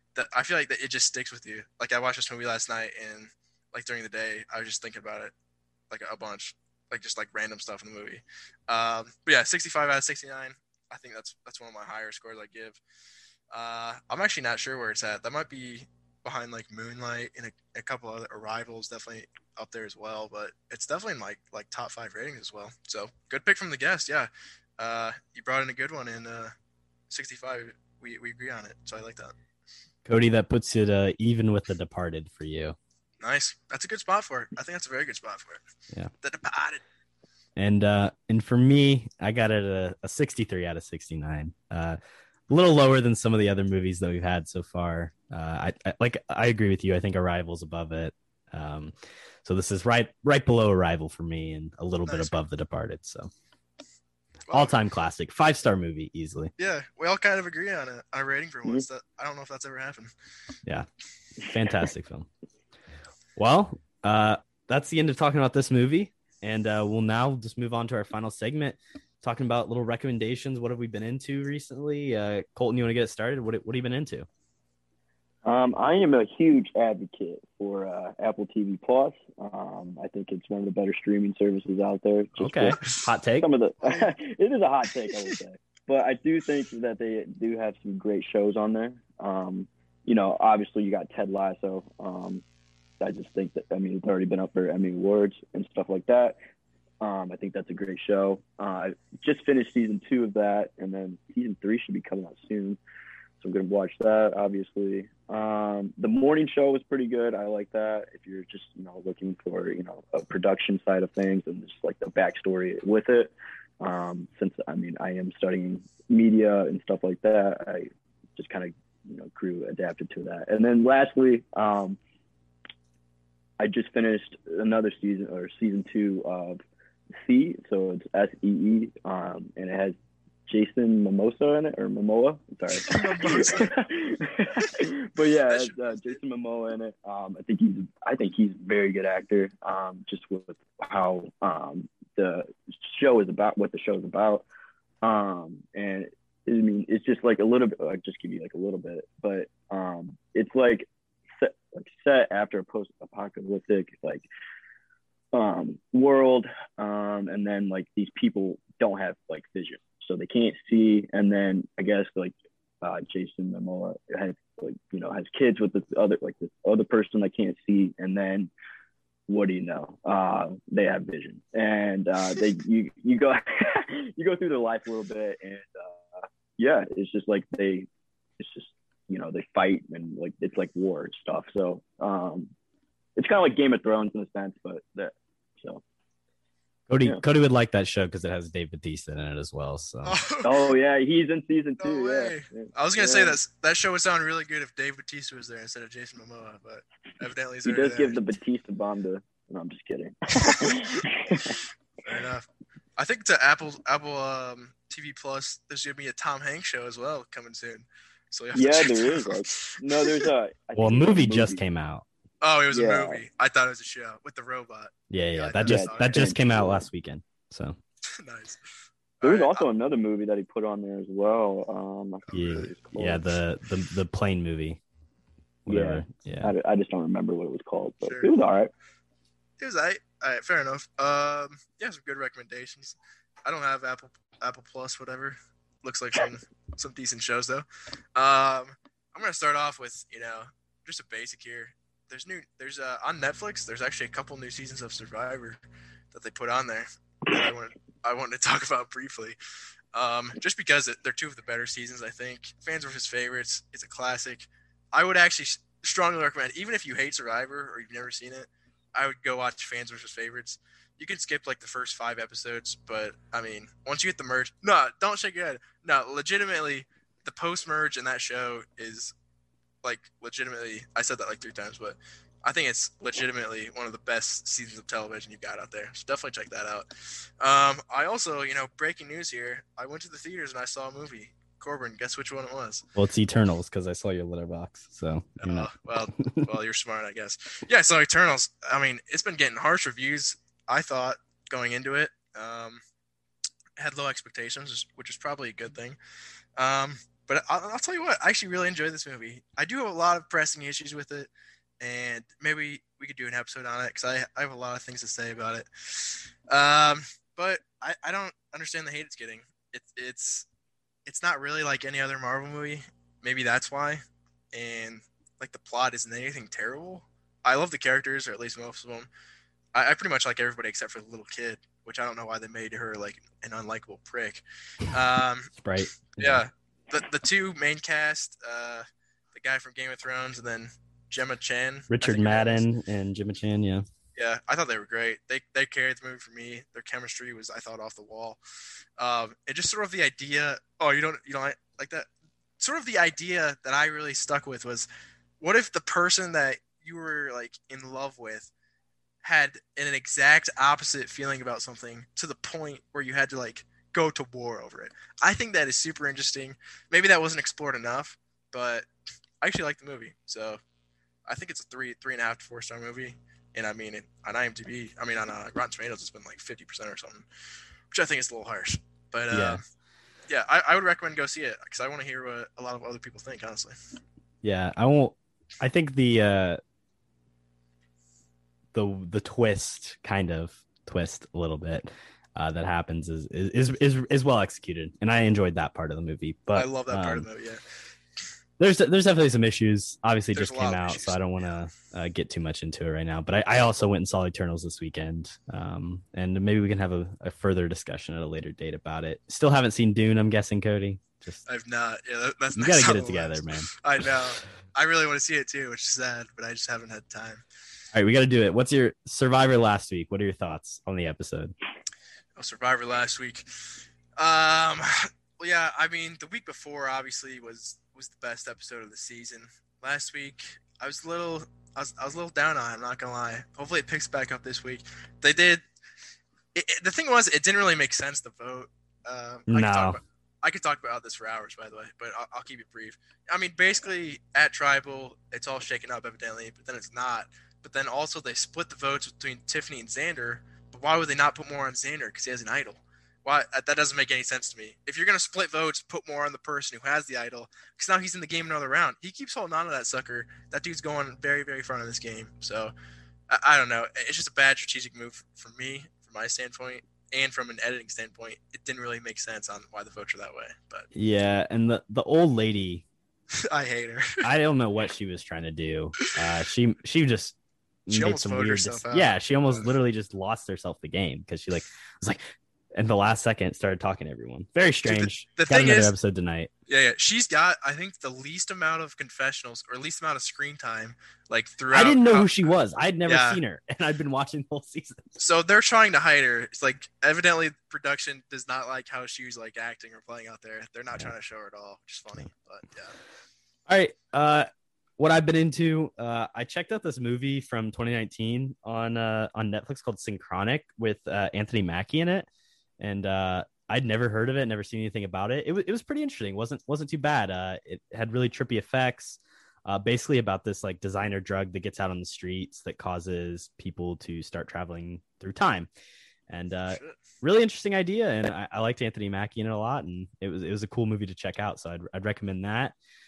That I feel like that it just sticks with you. Like I watched this movie last night, and like during the day, I was just thinking about it like a bunch, like just like random stuff in the movie. Um, but yeah, 65 out of 69. I think that's that's one of my higher scores I give. Uh, I'm actually not sure where it's at. That might be behind like Moonlight and a, a couple other Arrivals, definitely up there as well. But it's definitely in like like top five ratings as well. So good pick from the guest. Yeah, uh, you brought in a good one in uh, 65. We we agree on it, so I like that. Cody, that puts it uh, even with The Departed for you. Nice. That's a good spot for it. I think that's a very good spot for it. Yeah. The Departed. And uh, and for me, I got it a, a 63 out of 69. Uh, a little lower than some of the other movies that we've had so far. Uh, I, I like I agree with you. I think Arrival's above it. Um, so this is right right below Arrival for me, and a little bit above The Departed. So Well, all time classic, five star movie easily. Yeah, we all kind of agree on a, on a rating for once. That I don't know if that's ever happened. Yeah, fantastic film. Well, uh, that's the end of talking about this movie, and uh, we'll now just move on to our final segment, talking about little recommendations. What have we been into recently? Uh, Colton, you want to get it started? What what have you been into? Um, I am a huge advocate for uh, Apple TV Plus. Um, I think it's one of the better streaming services out there. Just Okay, hot take. Some of the it is a hot take, I would say, but I do think that they do have some great shows on there. Um, you know, obviously you got Ted Lasso. Um, I just think that I mean it's already been up for Emmy awards and stuff like that. Um, I think that's a great show. Uh, I just finished season two of that, and then season three should be coming out soon. I'm gonna watch that. Obviously, um, the morning show was pretty good. I like that. If you're just you know looking for you know a production side of things and just like the backstory with it, um, since I mean I am studying media and stuff like that, I just kind of you know grew adapted to that. And then lastly, um, I just finished another season or season two of See, so it's S E E, um, and it has Jason Mimosa in it or Momoa. Sorry, but yeah, it has, uh, Jason Momoa in it. Um, I think he's I think he's a very good actor. Um, just with how um, the show is about, what the show is about, um, and I mean it's just like a little bit. I'll just give you like a little bit, but um, it's like set, like set after a post-apocalyptic like um, world, um, and then like these people don't have like vision, so they can't see. And then I guess like uh, Jason Momoa has like you know has kids with this other like this other person that can't see, and then what do you know? Uh, they have vision, and uh, they you you go you go through their life a little bit, and uh, yeah, it's just like they it's just you know they fight and like it's like war and stuff. So um, it's kind of like Game of Thrones in a sense, but that so Cody Yeah. Cody would like that show because it has Dave Batista in it as well. So oh yeah, he's in season No two. way. yeah. I was gonna Yeah. say that that show would sound really good if Dave Bautista was there instead of Jason Momoa, but evidently he's He does there. give the Batista bomb to. No, I'm just kidding. Fair enough. I think to Apple Apple um, TV Plus, there's gonna be a Tom Hanks show as well coming soon. So you have to yeah, check there that is. out. Like, no, there's a. I well, a think there's movie just came out. Oh, it was Yeah. a movie. I thought it was a show with the robot. Yeah, Yeah, yeah, that just that just came out last weekend. So nice. There was All right, also another movie that he put on there as well. Um, I Yeah, what yeah, the the the plane movie. Whatever. Yeah. I, I just don't remember what it was called, but Sure. it was all right. It was alright. All right, fair enough. Um, yeah, some good recommendations. I don't have Apple Apple Plus, whatever. Looks like some some decent shows though. Um, I'm gonna start off with you know just a basic here. There's new. There's uh on Netflix. There's actually a couple new seasons of Survivor that they put on there. That I want I wanted to talk about briefly. Um, just because they're two of the better seasons, I think. Fans versus favorites. It's a classic. I would actually strongly recommend, even if you hate Survivor or you've never seen it, I would go watch Fans versus Favorites. You can skip like the first five episodes, but I mean, once you hit the merge, no, don't shake your head. No, legitimately, the post merge in that show is like legitimately. I said that like three times, but I think it's legitimately one of the best seasons of television you've got out there. So definitely check that out. Um, I also, you know, breaking news here. I went to the theaters and I saw a movie. Corbin, guess which one it was? Well, it's Eternals because I saw your Letterboxd. So you know. Uh, well, well, you're smart, I guess. Yeah, so Eternals. I mean, it's been getting harsh reviews. I thought going into it, um, had low expectations, which is probably a good thing. Um, but I'll, I'll tell you what, I actually really enjoyed this movie. I do have a lot of pressing issues with it, and maybe we could do an episode on it because I, I have a lot of things to say about it. Um, but I, I don't understand the hate it's getting. It's it's it's not really like any other Marvel movie. Maybe that's why. And like the plot isn't anything terrible. I love the characters, or at least most of them. I, I pretty much like everybody except for the little kid, which I don't know why they made her like an unlikable prick. Um, Sprite. yeah, the the two main cast, uh, the guy from Game of Thrones, and then Gemma Chan, Richard think her name is. Madden and Gemma Chan. Yeah. Yeah, I thought they were great. They they carried the movie for me. Their chemistry was, I thought, off the wall. Um, and just sort of the idea. Oh, you don't you don't like, like that. Sort of the idea that I really stuck with was, what if the person that you were like in love with had an exact opposite feeling about something to the point where you had to like go to war over it. I think that is super interesting. Maybe that wasn't explored enough, but I actually like the movie. So I think it's a three, three and a half to four star movie. And I mean, it, on IMDb, I mean, on uh, Rotten Tomatoes, it's been like 50% or something, which I think is a little harsh. But uh, Yeah. yeah, I, I would recommend go see it because I want to hear what a lot of other people think, honestly. Yeah, I won't. I think the uh the the twist, kind of twist, a little bit uh, that happens is is is is well executed, and I enjoyed that part of the movie. But I love that part of it. Yeah. There's there's definitely some issues. Obviously, There's just came out, issues. so I don't want to uh, get too much into it right now. But I, I also went and saw Eternals this weekend, um, and maybe we can have a, a further discussion at a later date about it. Still haven't seen Dune. I'm guessing, Cody. Just I've not. Yeah, that, that's you gotta get it together, man. I know. I really want to see it too, which is sad, but I just haven't had time. All right, we got to do it. What's your Survivor last week? What are your thoughts on the episode? Oh, Survivor last week. Um, well, yeah, I mean, the week before obviously was was the best episode of the season. Last week, I was a little, I was, I was a little down on. it, I'm not gonna lie. Hopefully, it picks back up this week. They did. It, it- the thing was, it didn't really make sense to vote. Um, I could No. talk about, I could talk about this for hours, by the way, but I'll, I'll keep it brief. I mean, basically, at Tribal, it's all shaken up evidently, but then it's not. But then also, they split the votes between Tiffany and Xander. Why would they not put more on Xander? Because he has an idol. Why uh, that doesn't make any sense to me. If you're gonna split votes, put more on the person who has the idol. Because now he's in the game another round. He keeps holding on to that sucker. That dude's going very, very far in this game. So I, I don't know. It's just a bad strategic move for me, from my standpoint, and from an editing standpoint. It didn't really make sense on why the votes are that way. But Yeah, and the the old lady, I hate her. I don't know what she was trying to do. Uh, she she just She made some weird. herself dec- out. Yeah, she almost literally just lost herself the game because she like was like, and the last second started talking to everyone. Very strange. the Got thing another is- episode tonight. Yeah, yeah. She's got, I think, the least amount of confessionals or least amount of screen time, like throughout. I didn't know who she was. I'd never Yeah. seen her, and I'd been watching the whole season. So they're trying to hide her. It's like evidently production does not like how she's like acting or playing out there. They're not Yeah. trying to show her at all, which is funny. But yeah. All right. Uh, what I've been into, uh, I checked out this movie from 2019 on uh, on Netflix called Synchronic with uh, Anthony Mackie in it, and uh, I'd never heard of it, never seen anything about it. It was it was pretty interesting. wasn't wasn't too bad. Uh, it had really trippy effects. Uh, basically about this like designer drug that gets out on the streets that causes people to start traveling through time. and uh, really interesting idea. And I, I, liked Anthony Mackie in it a lot, and it was it was a cool movie to check out. So I'd, I'd recommend that.